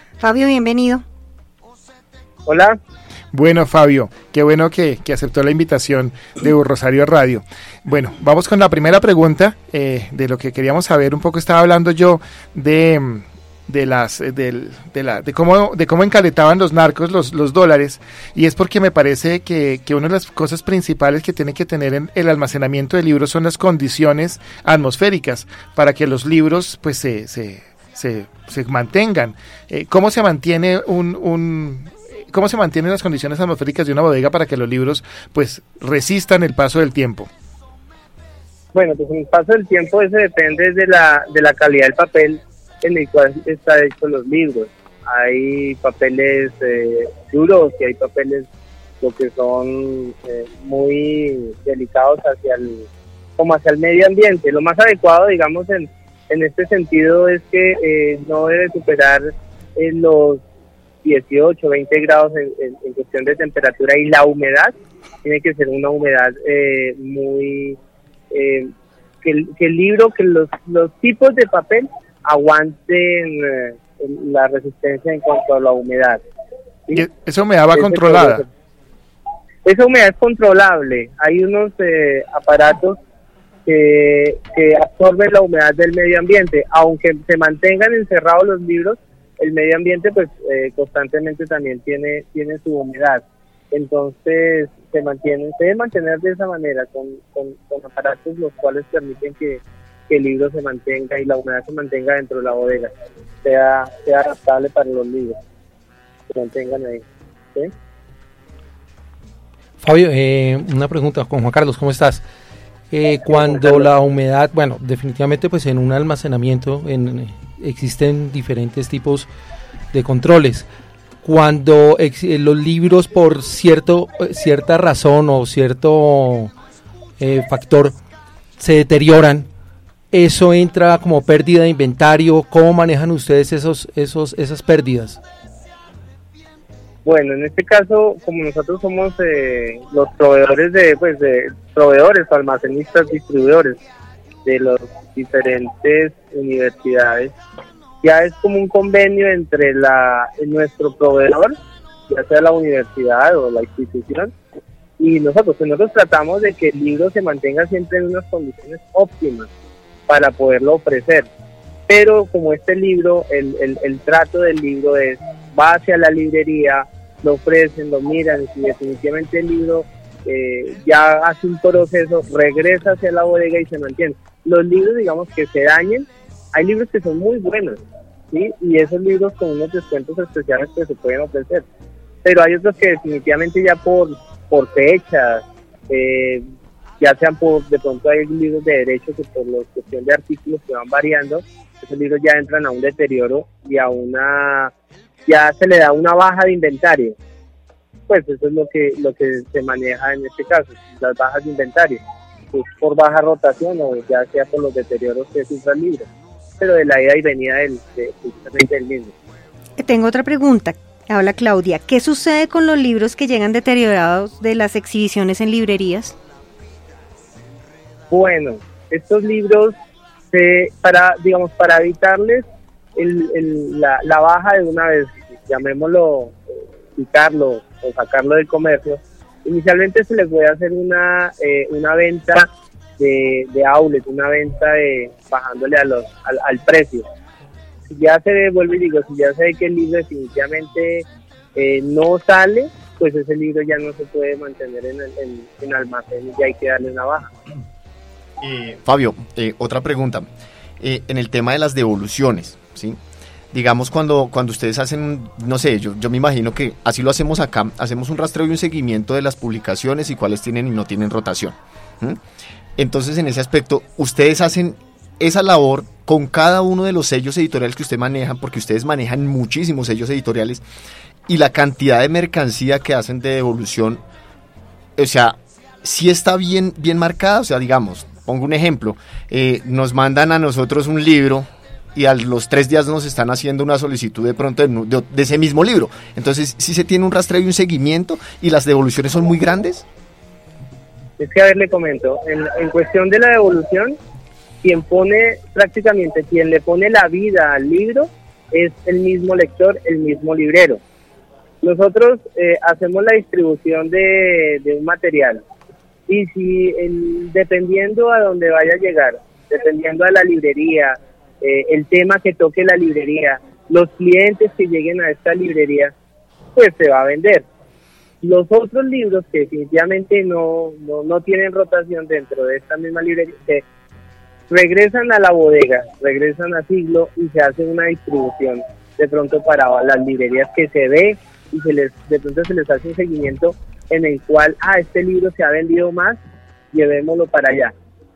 Fabio, bienvenido. Hola. Bueno, Fabio, qué bueno que, que aceptó la invitación de Rosario Radio. Bueno, vamos con la primera pregunta eh, de lo que queríamos saber. Un poco estaba hablando yo de, de las eh, del- de, la, de cómo de cómo encaletaban los narcos los, los dólares y es porque me parece que, que una de las cosas principales que tiene que tener en el almacenamiento de libros son las condiciones atmosféricas para que los libros pues se, se, se, se mantengan. Eh, ¿Cómo se mantiene un, un cómo se mantienen las condiciones atmosféricas de una bodega para que los libros pues resistan el paso del tiempo? Bueno, pues el paso del tiempo eso depende de la, de la calidad del papel en el cual está hecho los libros. Hay papeles eh, duros y hay papeles lo que son eh, muy delicados hacia el como hacia el medio ambiente. Lo más adecuado, digamos, en, en este sentido es que eh, no debe superar eh, los 18, 20 grados en, en- en cuestión de temperatura y la humedad tiene que ser una humedad eh, muy eh, que, el, que el libro, que los, los tipos de papel aguanten eh, la resistencia en cuanto a la humedad. ¿sí? Y esa humedad va Ese controlada. proceso. Esa humedad es controlable. Hay unos eh, aparatos que, que absorben la humedad del medio ambiente. Aunque se mantengan encerrados los libros, el medio ambiente pues eh, constantemente también tiene, tiene su humedad. Entonces se mantiene, se debe mantener de esa manera, con, con, aparatos los cuales permiten que, que el libro se mantenga y la humedad se mantenga dentro de la bodega, sea, sea adaptable para los libros, se mantengan ahí. ¿sí? Fabio, eh, una pregunta con Juan Carlos, ¿cómo estás? Eh, cuando la humedad, bueno, definitivamente pues en un almacenamiento en, existen diferentes tipos de controles. Cuando eh, los libros por cierto, eh, cierta razón o cierto eh, factor se deterioran, eso entra como pérdida de inventario. ¿Cómo manejan ustedes esos, esos, esas pérdidas? Bueno, en este caso, como nosotros somos eh, los proveedores de, pues, de proveedores, almacenistas, distribuidores de las diferentes universidades, ya es como un convenio entre la nuestro proveedor, ya sea la universidad o la institución, y nosotros. Pues nosotros tratamos de que el libro se mantenga siempre en unas condiciones óptimas para poderlo ofrecer. Pero como este libro, el, el, el trato del libro es, va hacia la librería, lo ofrecen, lo miran, y definitivamente el libro eh, ya hace un proceso, regresa hacia la bodega y se mantiene. Los libros, digamos, que se dañen, hay libros que son muy buenos, ¿sí? Y esos libros con unos descuentos especiales que se pueden ofrecer. pero hay otros que definitivamente ya por, por fechas, eh, ya sean por, de pronto hay libros de derecho que por la cuestión de artículos que van variando, esos libros ya entran a un deterioro y a una, ya se le da una baja de inventario. Pues eso es lo que, lo que se maneja en este caso, las bajas de inventario, pues por baja rotación o ya sea por los deterioros que sufra el libro, pero de la ida y venida del, de, justamente del mismo. Tengo otra pregunta. Habla Claudia. ¿Qué sucede con los libros que llegan deteriorados de las exhibiciones en librerías? Bueno, estos libros, se, para, digamos, para evitarles el, el, la, la, baja de una vez, llamémoslo, quitarlo o sacarlo del comercio, inicialmente se les puede hacer una, eh, una venta de, de outlet, una venta de bajándole a los, al, al precio si ya se ve, vuelvo y digo, si ya se ve que el libro definitivamente eh, no sale, pues ese libro ya no se puede mantener en, el, en, en almacén y ya hay que darle una baja. Eh, Fabio, eh, otra pregunta. Eh, en el tema de las devoluciones, ¿sí? Digamos, cuando, cuando ustedes hacen, no sé, yo, yo me imagino que así lo hacemos acá, hacemos un rastreo y un seguimiento de las publicaciones y cuáles tienen y no tienen rotación. Entonces, en ese aspecto, ustedes hacen esa labor con cada uno de los sellos editoriales que usted maneja, porque ustedes manejan muchísimos sellos editoriales, y la cantidad de mercancía que hacen de devolución, o sea, sí está bien, bien marcada, o sea, digamos, pongo un ejemplo, eh, nos mandan a nosotros un libro y a los tres días nos están haciendo una solicitud de pronto de, de, de ese mismo libro. Entonces, sí se tiene un rastreo y un seguimiento y las devoluciones son muy grandes. Es que, a ver, le comento, en, en cuestión de la devolución, quien pone prácticamente, quien le pone la vida al libro es el mismo lector, el mismo librero. Nosotros eh, hacemos la distribución de, de, un material y si el, dependiendo a dónde vaya a llegar, dependiendo a la librería, eh, el tema que toque la librería, los clientes que lleguen a esta librería, pues se va a vender. Los otros libros que definitivamente no, no, no tienen rotación dentro de esta misma librería, regresan a la bodega, regresan a siglo y se hace una distribución de pronto para las librerías que se ve y se les de pronto se les hace un seguimiento en el cual ah este libro se ha vendido más llevémoslo para allá